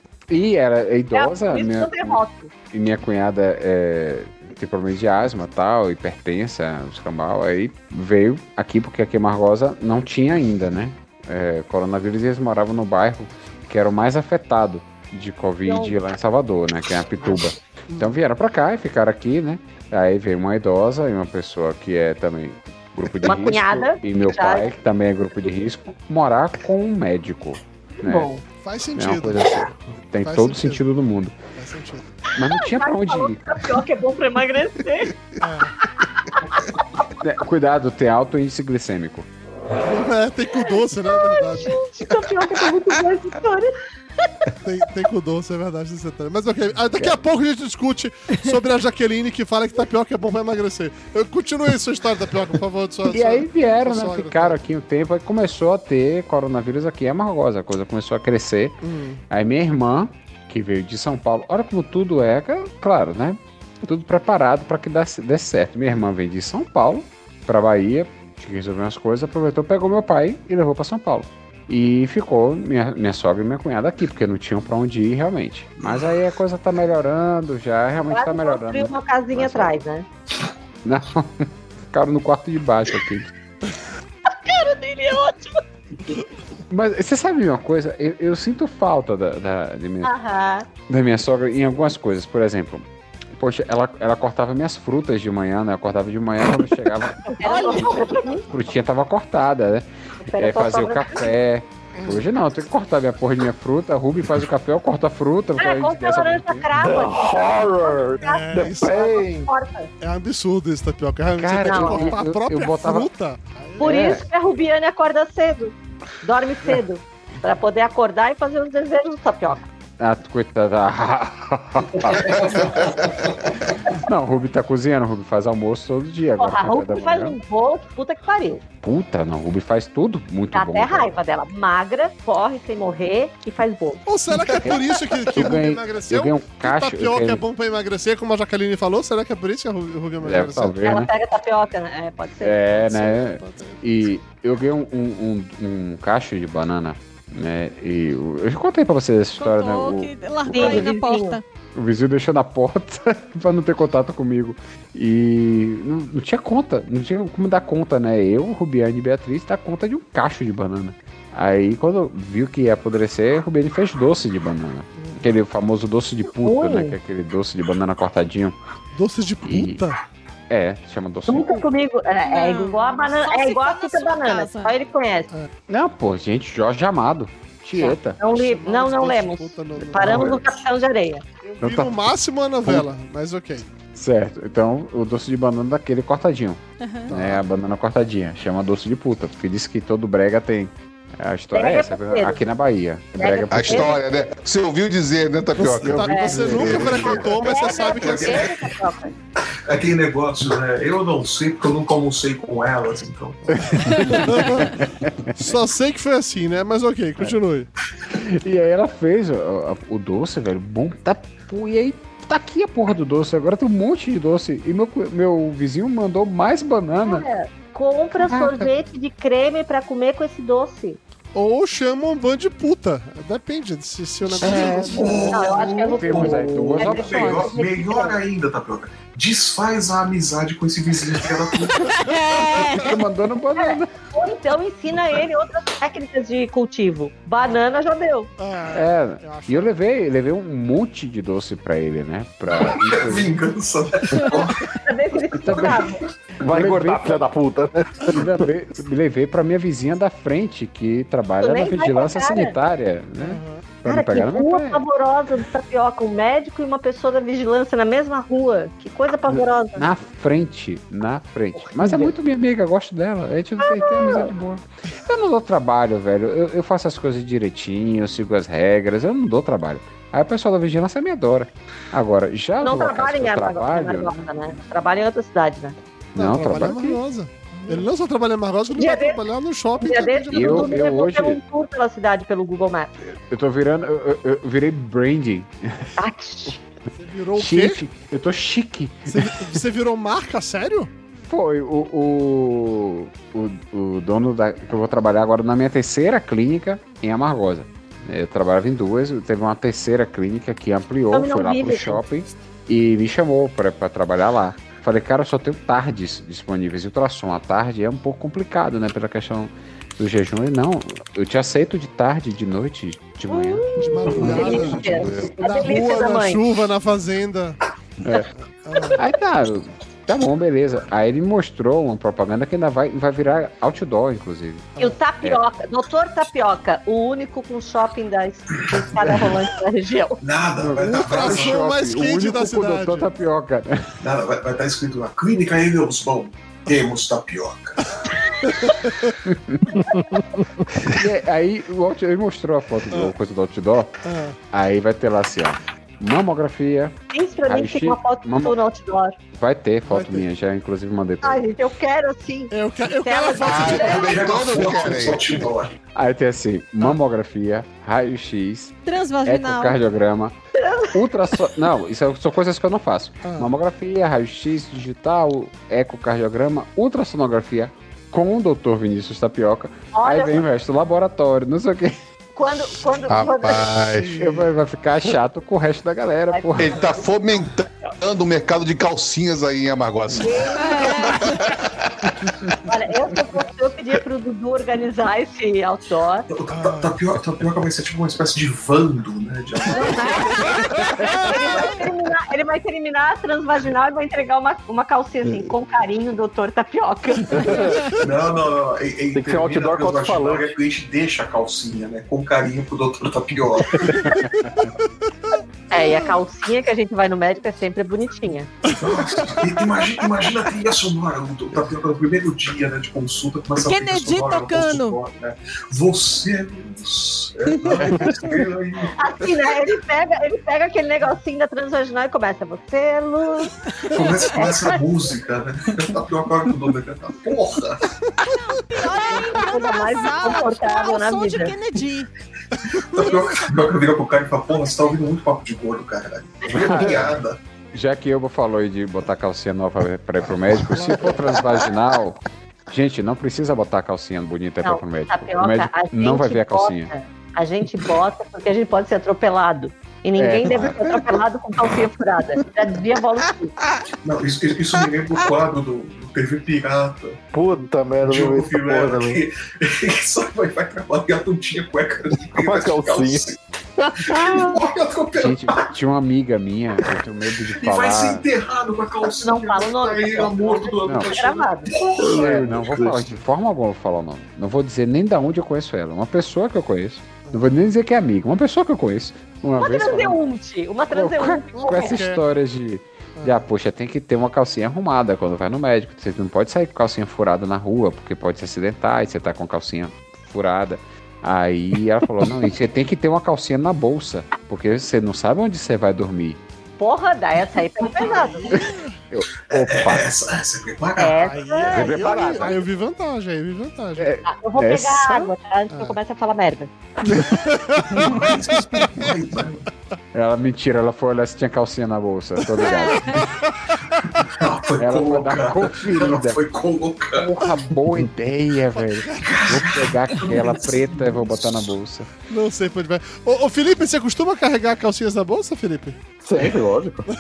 E ela é É a idosa, Brito minha, do terremoto. e minha cunhada é, tem problema de asma tal, hipertensa, escambau, aí veio aqui porque aqui em Margosa não tinha ainda, né? É, coronavírus e eles moravam no bairro que era o mais afetado de Covid Então lá em Salvador, né? Que é a Pituba. Então vieram pra cá e ficaram aqui, né? Aí veio uma idosa e uma pessoa que é também grupo de Uma risco. cunhada, e meu já. pai, que também é grupo de risco, morar com um médico. Né? Bom, Faz é uma sentido. coisa assim. Tem Faz todo sentido. sentido do mundo. Faz sentido. Mas não tinha pra Mas onde falou ir. que tapioca é bom pra emagrecer. É, Cuidado, tem alto índice glicêmico. É, tem com doce, né? É verdade. Tapioca tá muito boa essa história. Tem, tem com doce, é verdade. você tá- Mas ok, ah, daqui a pouco a gente discute sobre a Jaqueline que fala que tapioca é bom pra emagrecer. Eu- Continue aí sua história, tapioca, por favor. Sua, E sua- aí vieram, né? sogra, Ficaram aqui um tempo, aí começou a ter coronavírus aqui em Amargosa. A coisa começou a crescer. Hum. Aí minha irmã, que veio de São Paulo, olha como tudo é, ca- claro, né? Tudo preparado pra que dá- dê certo. Minha irmã veio de São Paulo pra Bahia, tinha que resolver umas coisas, aproveitou, pegou meu pai e levou pra São Paulo. E ficou minha, minha sogra e minha cunhada aqui, porque não tinham pra onde ir realmente. Mas aí a coisa tá melhorando já, realmente tá Quase construiu melhorando. uma casinha Vai atrás, né? Não, ficaram no quarto de baixo aqui. Ele é ótimo. Mas você sabe uma coisa? Eu, eu sinto falta da, da, de minha, Aham. da minha sogra em algumas coisas. Por exemplo, poxa, ela, ela cortava minhas frutas de manhã, né? Eu acordava de manhã quando eu chegava, Era só- a frutinha tava cortada, né? era É, só fazia o sobra- café. Hoje não, eu tenho que cortar minha porra de minha fruta. A Ruby faz o café, eu corto a fruta. porque a Ah, gente conta a dessa- né? laranja crava. Horror! É, isso é, Pain! Porta. é um absurdo isso, tapioca. Realmente, Você Cara, tem que não, cortar eu- a eu própria botava- fruta. Por É. isso que a Rubiane acorda cedo. Dorme cedo. Pra poder acordar e fazer os desejos do tapioca. Ah, coitada. não, Ruby tá cozinhando. Ruby faz almoço todo dia. Agora, Porra, a café da Rubi faz manhã. um bolo que puta que pariu. Puta, não. Ruby faz tudo muito Dá bom. até cara. raiva dela. Magra, corre sem morrer e faz bolo. Ou será que é por isso que, que o Eu Rubio ganhei, emagreceu? eu ganhei um Que cacho. eu tapioca ganhei- é bom pra emagrecer, como a Jaqueline falou? Será que é por isso que a Ru- o Rubio É, emagreceu? Tá, talvez, Ela tá né? pega tapioca, né? É, pode ser. É, Pode ser, né? pode ser. E eu ganhei um, um, um, um cacho de banana, né? E eu, eu já contei pra vocês essa história, né? Contou O- que largou aí na Sim. porta. O vizinho deixou na porta pra não ter contato comigo. E não, não tinha conta, não tinha como dar conta, né? Eu, Rubiane e Beatriz, dá conta de um cacho de banana. Aí, quando viu que ia apodrecer, Rubiane fez doce de banana. Aquele famoso doce de puta, né? Que é aquele doce de banana cortadinho. Doce de puta. É, se chama doce de Nunca comigo. É, é Não, igual a banana. só É se igual a for na fita sua banana. casa. Só ele conhece. Não, pô, gente, Jorge Amado. Tieta. Não, li... não, não lemos. Puta no- no- Paramos no Capitão de Areia. Eu vi no máximo a novela, mas ok. Certo. Então, o doce de banana daquele cortadinho. Aham. É, a banana cortadinha. Chama doce de puta, porque diz que todo brega tem. A história é Brega essa, puteiro. aqui na Bahia. Brega Brega A puteiro. puteiro. história, né? Você ouviu dizer, né, Tapioca? Tá, vi você dizer. nunca frequentou, mas você sabe que é assim. Esse, Tapioca. É Aquele negócio, né? Eu não sei porque eu nunca almocei com elas, então. Só sei que foi assim, né? Mas É. ok, continue. E aí ela fez ó, ó, o doce, velho, bom. Tá, pô, e aí tá aqui a porra do doce. Agora tem um monte de doce. E meu, cu- meu vizinho mandou mais banana. Cara, compra Caraca. sorvete de creme pra comer com esse doce. Ou chama um bando de puta. Depende de se, se o negócio é. Não, eu acho que é no Temos aí duas É opções. melhor, melhor ainda, Tapioca. Desfaz a amizade com esse vizinho que é ela É, Tá mandando banana. Ou então ensina ele outras técnicas de cultivo. Banana já deu. Ah, É. eu acho. E eu levei, levei um monte de doce pra ele, né? Pra. vingança. Pra ver se Tá ele se tornava. Eu Vai levei engordar, pra- filha da puta. Me levei, me levei pra minha vizinha da frente, que trabalha Tu na nem vai vigilância com a cara. sanitária, né? Pra Cara, não que pegar no meu rua pé. pavorosa do tapioca. Um médico e uma pessoa da vigilância na mesma rua. Que coisa pavorosa. Na frente, na frente. Mas é muito minha amiga, eu gosto dela. A gente tem, Ah. tem amizade boa. Eu não dou trabalho, velho. Eu, eu faço as coisas direitinho, eu sigo as regras, eu não dou trabalho. Aí o pessoal da vigilância me adora. Agora, já Não do local trabalha que em eu Armagosa, trabalho. né? Trabalha em outra cidade, né? Não, trabalha trabalho. em aqui. Margosa. Ele não só trabalha em Margosa, ele Dia vai desse- trabalhar no shopping. Dia também desse, de eu- todo Margosa. mundo eu levou hoje- pelo um tour pela cidade, pelo Google Maps. Eu tô virando. Eu, eu- eu virei branding. Ah, que chique. Você virou o quê? Chique. Eu tô chique. Você, você virou marca? Sério? Foi o, o, o, o dono da, que eu vou trabalhar agora na minha terceira clínica em Amargosa. Eu trabalhava em duas, teve uma terceira clínica que ampliou, Eu não foi lá vi, pro gente. shopping e me chamou pra, pra trabalhar lá. Falei, cara, eu só tenho tardes disponíveis. E ultrassom à tarde é um pouco complicado, né? Pela questão do jejum. E não, eu te aceito de tarde, de noite, de manhã. De madrugada. delícia. A Na delícia rua, da na mãe. chuva, na fazenda. Aí tá, eu- tá bom, beleza. Aí ele me mostrou uma propaganda que ainda vai, vai virar outdoor, inclusive. E o Tapioca, Doutor Tapioca, o único com shopping da es- da escada rolante da região. Nada, vai estar Ultrassom frase, mais o quente único da com o cidade. doutor tapioca. nada, vai, vai tá escrito na clínica Edelson. Temos tapioca. E aí o outdoor, ele mostrou a foto do coisa do outdoor. Ah, Aí vai ter lá assim, ó. Mamografia, Diz pra mim Aí, que tem uma Chico, foto vamos- do no outdoor. vai ter foto Vai ter. minha, já inclusive mandei pra Ai, ele. gente, eu quero assim. eu, que- eu quero a Ah, foto é? Ai, de também todos querem. querem. Aí tem assim, mamografia, raio-x, Transvaginal. ecocardiograma, ultrassom... Não, isso é- são coisas que eu não faço. Ah. Mamografia, raio-x, digital, ecocardiograma, ultrassonografia com o doutor Vinícius Tapioca. Aí Olha, vem o resto, laboratório, não sei o que. quando, quando, quando Rapaz. Vai vai ficar chato com o resto da galera, porra. Ele tá fomentando o mercado de calcinhas aí em Amargosa. Olha, eu, se eu fosse eu pedia pro Dudu organizar esse outdoor. Tapioca, tapioca vai ser tipo uma espécie de vando, né? De é Ele vai terminar, ele vai terminar a transvaginal e vai entregar uma, uma calcinha assim, com carinho, doutor Tapioca. Não, não, não. E- e- Tem que ser um termina outdoor com pelos alto-falante. bastidores, A gente é deixa a calcinha, né? Com carinho pro doutor Tapioca. É, e a calcinha que a gente vai no médico é sempre bonitinha. Nossa, e- imagina, imagina a trilha sonora. O do- Tapioca no primeiro dia né, de consulta começa a Kennedy trilha sonora no tocando. consultório, Né? Você. você- é, Assim, né? Ele pega, ele pega aquele negocinho da transvaginal e começa. Você, Luz. Começa, começa a música, né? Tapioca olha pro dono da casa, porra! Pior é Coisa entrando mais na é sala tipo, desconfortável ao na som vida. de Kennedy. Tapioca, tapioca vira pro cara e fala, porra, você tá ouvindo muito papo de gordo, cara. Obrigada. Já que Elba falou aí de botar calcinha nova pra ir pro médico, se for transvaginal, gente, não precisa botar calcinha bonita pra ir Não, pro médico. Tapioca, o médico a gente não vai ver a calcinha. Bota, a gente bota porque a gente pode ser atropelado. E ninguém É, deve ser atropelado com calcinha furada. Já dizia Paulo Silva. Não, isso, isso- isso me lembra o quadro do, do TV Pirata. Puta merda, eu vi Diogo essa porra Filé, também. que, que só vai, vai trabalhar não tinha cueca de Uma calcinha. Morre atropelado Gente, tinha uma amiga minha, eu tenho medo de e vai ser falar. enterrado com a calcinha. Não fala o nome, Aí, Gabriel. amor do Não. do- Gravado. É, não vou falar de forma alguma vou falar o nome. Não vou dizer nem da onde eu conheço ela. Uma pessoa que eu conheço Não vou nem dizer que é amigo. Uma pessoa que eu conheço. Uma, Uma vez. falando- transeunte. Uma transeunte. com, com essa qualquer. história de, de ah, poxa, tem que ter uma calcinha arrumada quando vai no médico. Você não pode sair com calcinha furada na rua, porque pode se acidentar e você tá com calcinha furada. Aí ela falou, não, e você tem que ter uma calcinha na bolsa, porque você não sabe onde você vai dormir. Porra, dá essa aí pegou pesado. Opa! Essa, essa é Ah, preparada. Essa. Aí, aí, eu, preparado. aí eu vi vantagem, aí eu vi vantagem. É, tá. Eu vou Essa? pegar água, tá? Antes Ah. que eu comece a falar merda. É. é Ela mentira, ela foi olhar se tinha calcinha na bolsa. Tô ligado. Ela foi Ela foi dar uma colocada. Ela conferida. foi colocada. Porra, boa ideia, velho. Vou pegar aquela preta e vou botar na bolsa. Não sei pra onde vai. Ô, ô, Felipe, você costuma carregar calcinhas na bolsa, Felipe? Sempre, lógico.